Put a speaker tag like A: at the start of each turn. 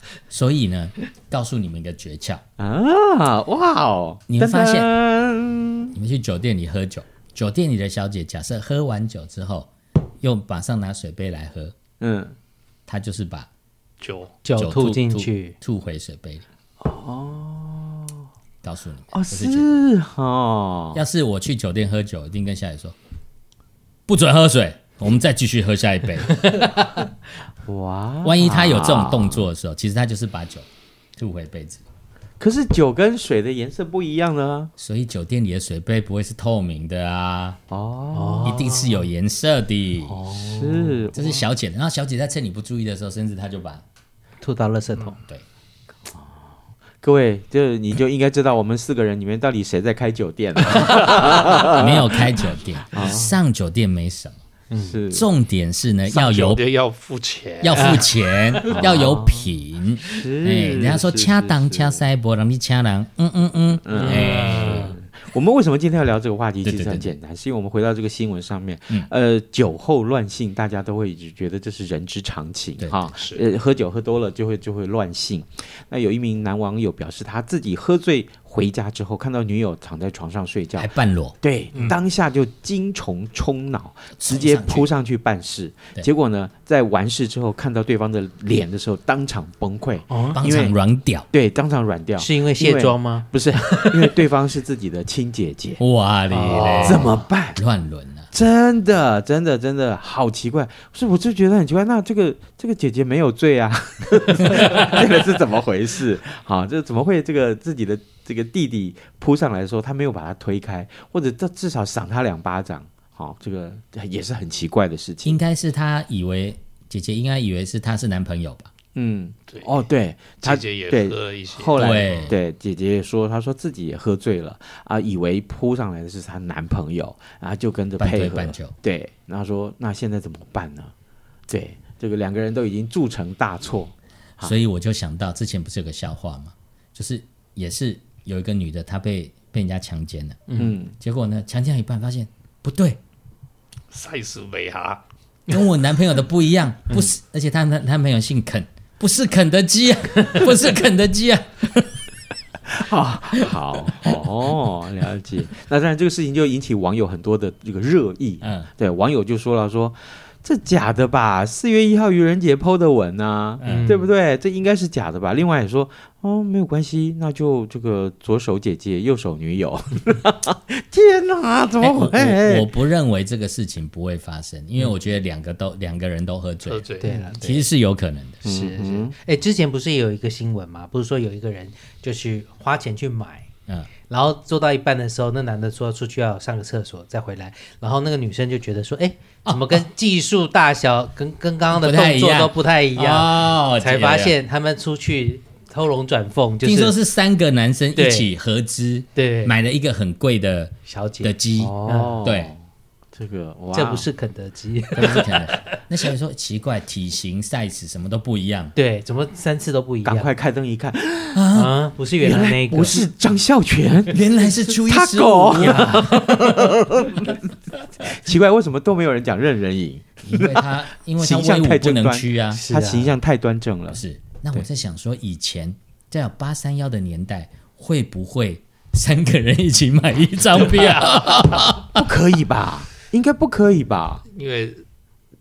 A: 所以呢，告诉你们一个诀窍，
B: 啊，哇哦！
A: 你会发现
B: 现，
A: 你们去酒店里喝酒，酒店里的小姐假设喝完酒之后，又马上拿水杯来喝，
B: 嗯，
A: 她就是把
C: 酒
D: 酒吐进去，
A: 吐回水杯里。哦，告诉你们，
B: 哦，
A: 我就觉得
B: 是哦，
A: 要是我去酒店喝酒，一定跟小姐说，不准喝水，我们再继续喝下一 杯。
B: 哇，
A: 万一她有这种动作的时候，其实她就是把酒吐回杯子。
B: 可是酒跟水的颜色不一样呢。
A: 所以酒店里的水杯不会是透明的啊，
B: 哦，
A: 一定是有颜色的。
D: 哦
B: 是
A: 这是小姐的，然后小姐在趁你不注意的时候，甚至她就把
D: 吐到垃圾桶。
A: 对
B: 各位，这你就应该知道我们四个人里面到底谁在开酒店啊了。
A: 没有开酒店，上酒店没什么。
B: 啊是
A: 重点是呢，要
C: 酒
A: 有
C: 店要付钱，
A: 要付钱，要有品。哎，人家说
B: 哎哦是
A: 掐
B: 是
A: 当
B: 是
A: 掐腮脖，人们掐人，嗯嗯嗯，哎，
B: 我们为什么今天要聊这个话题？
A: 对
B: 其
A: 对
B: 实
A: 对
B: 很简单，是因为我们回到这个新闻上面
A: 嗯，
B: 呃，酒后乱性，大家都会一直觉得这是人之常情
A: 对
B: 哈。
C: 是
B: 呃，喝酒喝多了就会就会乱性。那有一名男网友表示，他自己喝醉回家之后，看到女友躺在床上睡觉
A: 还，嗯半裸，
B: 对，当下就精虫冲脑，直接
A: 冲上去
B: 扑上去办事。
A: 对
B: 结果呢，在完事之后看到对方的脸的时候，当场崩溃，
D: 哦，
A: 当
B: 因为
A: 场软屌，
B: 对，当场软掉。
D: 是因为卸妆吗？
B: 不是 因为对方是自己的亲姐 姐，
A: 哇你哦嘞，
B: 怎么办？
A: 乱伦啊？
B: 真的，真的，真的好奇怪，是我就觉得很奇怪。那这个这个姐姐没有罪啊， 这个是怎么回事？ 好，这怎么会这个自己的这个弟弟扑上来的时候，他没有把他推开，或者这至少赏他两巴掌？好，这个也是很奇怪的事情
A: 应。该是他以为姐姐应该以为是他是男朋友吧？
B: 嗯，
C: 对
B: 哦，对，他
C: 姐姐也
B: 对
C: 喝了一些，
B: 后来
A: 对
B: 姐姐也说，她说自己也喝醉了啊，以为扑上来的是她男朋友，然后就跟着
A: 半
B: 配
A: 推
B: 合，
A: 半就
B: 对，然后说那现在怎么办呢？对，这个两个人都已经铸成大错，好
A: 所以我就想到之前不是有个笑话吗？就是也是有一个女的，她被被人家强奸了，
B: 嗯，
A: 结果呢，强奸到一半发现不对，
C: 塞斯维哈，
A: 跟我男朋友的不一样，
D: 嗯
A: 不是，而且她男男朋友姓肯，不是肯德基啊， 不是肯德基啊，
B: 啊，好哦，了解。那当然，这个事情就引起网友很多的这个热议。
A: 嗯
B: 对，网友就说了说。这假的吧？四月一号愚人节 PO 的文呐、
A: 嗯
B: 对不对？这应该是假的吧？另外也说，哦，没有关系，那就这个左手姐姐，右手女友。 天哪，怎
A: 哎
B: 么
D: 哦
A: 我
B: 会？
A: 我我不认为这个事情不会发生，因为我觉得两个都两个人都喝醉
C: 喝
A: 了，
C: 醉，
D: 对了，对
A: 其实是有可能的。
D: 嗯是是，哎，之前不是也有一个新闻嘛，不是说有一个人就是花钱去买，
A: 嗯，
D: 然后做到一半的时候，那男的说出去要上个厕所再回来，然后那个女生就觉得说，哎，怎么跟技术大小跟跟刚刚的
A: 不太
D: 动
A: 一
D: 作
A: 样
D: 都不太一样，
A: 哦
D: 才发。现他们出去偷龙转凤，就
A: 听说
D: 是
A: 是三个男生一
D: 对
A: 起合资，
D: 对
A: 买了一个很贵的
D: 小姐
A: 的鸡，
B: 哦，
A: 对，
B: 这个哇，
D: 这不是肯德基，
A: 可能是可能。那小姐说奇怪，体型、size 什么都不 一样，
D: 对，怎么三次都不一样？
B: 赶快开灯一看，
D: 啊，不是原来那个，
B: 不是张孝 全，
A: 原来是初一
B: 他
A: 十五
B: 狗，奇怪，为什么都没有人讲任人影？
A: 因为他因为他
B: 形象
A: 威武
B: 太
A: 不
B: 正
A: 能
B: 端
A: 屈啊，
D: 是
B: 他
D: 啊
B: 形象太端正了。
A: 是。那我在想说，以前在八三幺的年代，会不会三个人一起买一 张票？
B: 不可以吧？应该不可以吧？
C: 因为